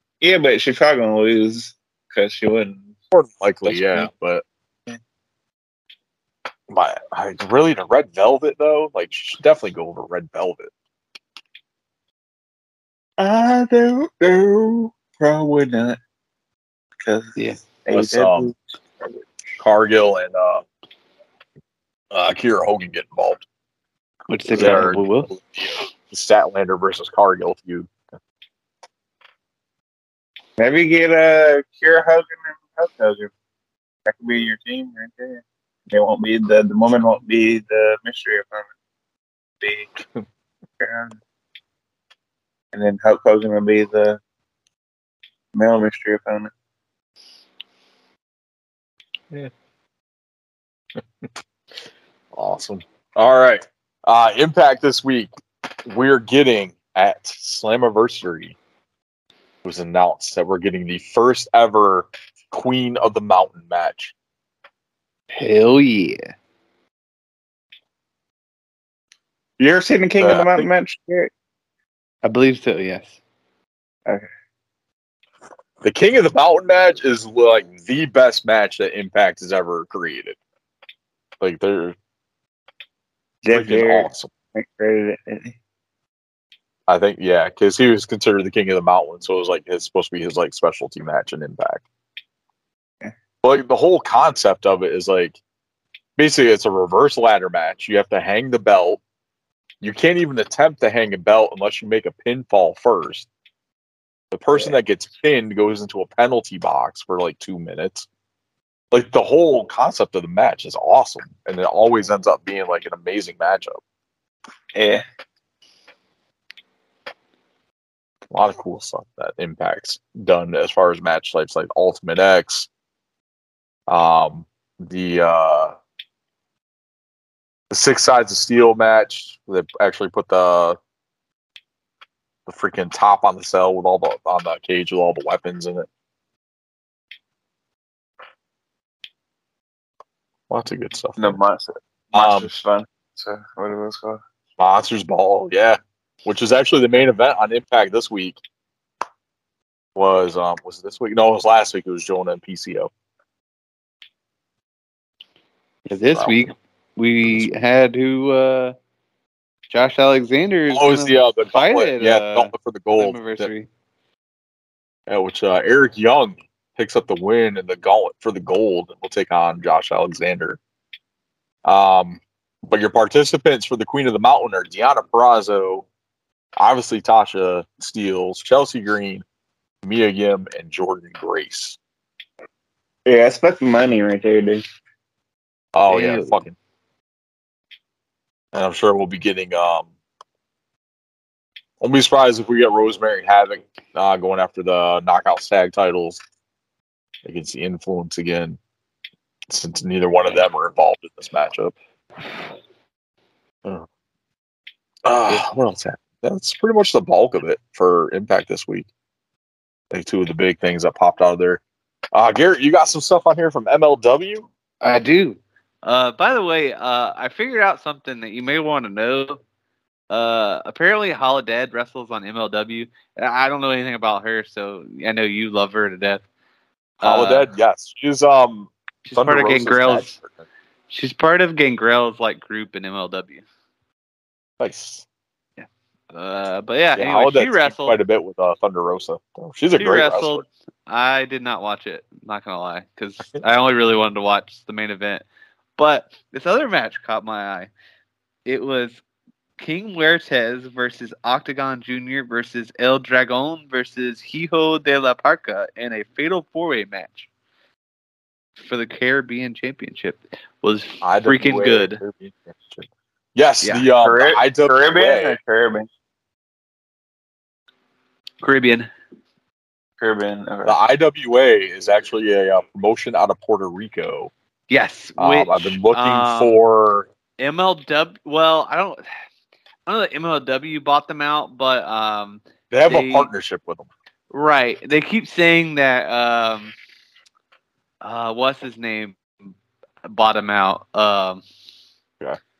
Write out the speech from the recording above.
Yeah, but she's probably gonna lose because she wouldn't. more likely, That's yeah. right. But Yeah. my, I really the Red Velvet though, like she should definitely go over Red Velvet. I don't know. Probably not. Because Yeah. Let's, um, Cargill and uh, uh, Kiera Hogan get involved. Which they They're- probably will. Statlander versus Cargill feud. Maybe get a uh, Kiera Hogan and Hulk Hogan. That could be your team right there. They won't be the the woman won't be the mystery opponent. Be Kiera and then Hulk Hogan will be the male mystery opponent. Yeah. awesome. All right. Uh, Impact this week. We're getting at Slammiversary. It was announced that we're getting the first ever Queen of the Mountain match. Hell yeah. You ever seen the King of Uh, the I Mountain think- match? Garrett? I believe so, yes. Okay. The King of the Mountain match is like the best match that Impact has ever created. Like they're Jeff freaking awesome. created it. I think yeah, because he was considered the king of the mountain, so it was like it's supposed to be his like specialty match and Impact. But like the whole concept of it is like basically it's a reverse ladder match. You have to hang the belt. You can't even attempt to hang a belt unless you make a pinfall first. The person Yeah. that gets pinned goes into a penalty box for like two minutes. Like the whole concept of the match is awesome, and it always ends up being like an amazing matchup. Yeah. A lot of cool stuff that impacts done as far as match types like ultimate x um the uh the six sides of steel match they actually put the the freaking top on the cell with all the on the cage with all the weapons in it lots of good stuff No there. monster. Um, fun. So what it was called? Monsters Ball, yeah, which is actually the main event on Impact this week. Was um was this week? No, it was last week. It was Jonah and PCO. Yeah, this Wow. week we had who uh Josh Alexander is Oh, was the uh, the fight gauntlet, it, yeah, uh, gauntlet for the gold. anniversary. Yeah, which uh, Eric Young picks up the win and the gauntlet for the gold and will take on Josh Alexander. Um, but your participants for the Queen of the Mountain are Deonna Purrazzo, obviously Tasha Steelz, Chelsea Green, Mia Yim, and Jordynne Grace. Yeah, that's fucking money right there, dude. Oh yeah, fucking. And I'm sure we'll be getting. Um, won't be surprised if we get Rosemary Havok uh, going after the knockout tag titles against the Influence again, since neither one of them are involved in this matchup. Uh, uh, what else happened? That's pretty much the bulk of it for Impact this week. Like two of the big things that popped out of there. Uh, Garrett, you got some stuff on here from MLW? I do. Uh, by the way, uh, I figured out something that you may want to know. Uh, apparently, Holidead wrestles on MLW. I don't know anything about her, so I know you love her to death. Uh, Holidead, yes. She's um she's part of Rosa's Gangrel's. She's part of Gangrel's like group in MLW. Nice. Uh, but yeah, Yeah, anyway, she wrestled. quite a bit with uh, Thunder Rosa. She's a she great wrestled. wrestler. I did not watch it. Not gonna lie, because I only really wanted to watch the main event. But this other match caught my eye. It was King Muertes versus Octagon Jr. versus El Dragon versus Hijo de la Parca in a fatal four-way match for the Caribbean Championship. Was freaking good. Yes, Yeah. the, Carib- the IWA. Caribbean Caribbean? Caribbean. Caribbean. Okay. The IWA is actually a uh, promotion out of Puerto Rico. Yes, Um, which, I've been looking um, for. MLW. Well, I don't. I don't know that MLW bought them out, but um, They have they- a partnership with them. Right. They keep saying that um uh what's his name bought him out. Um Uh,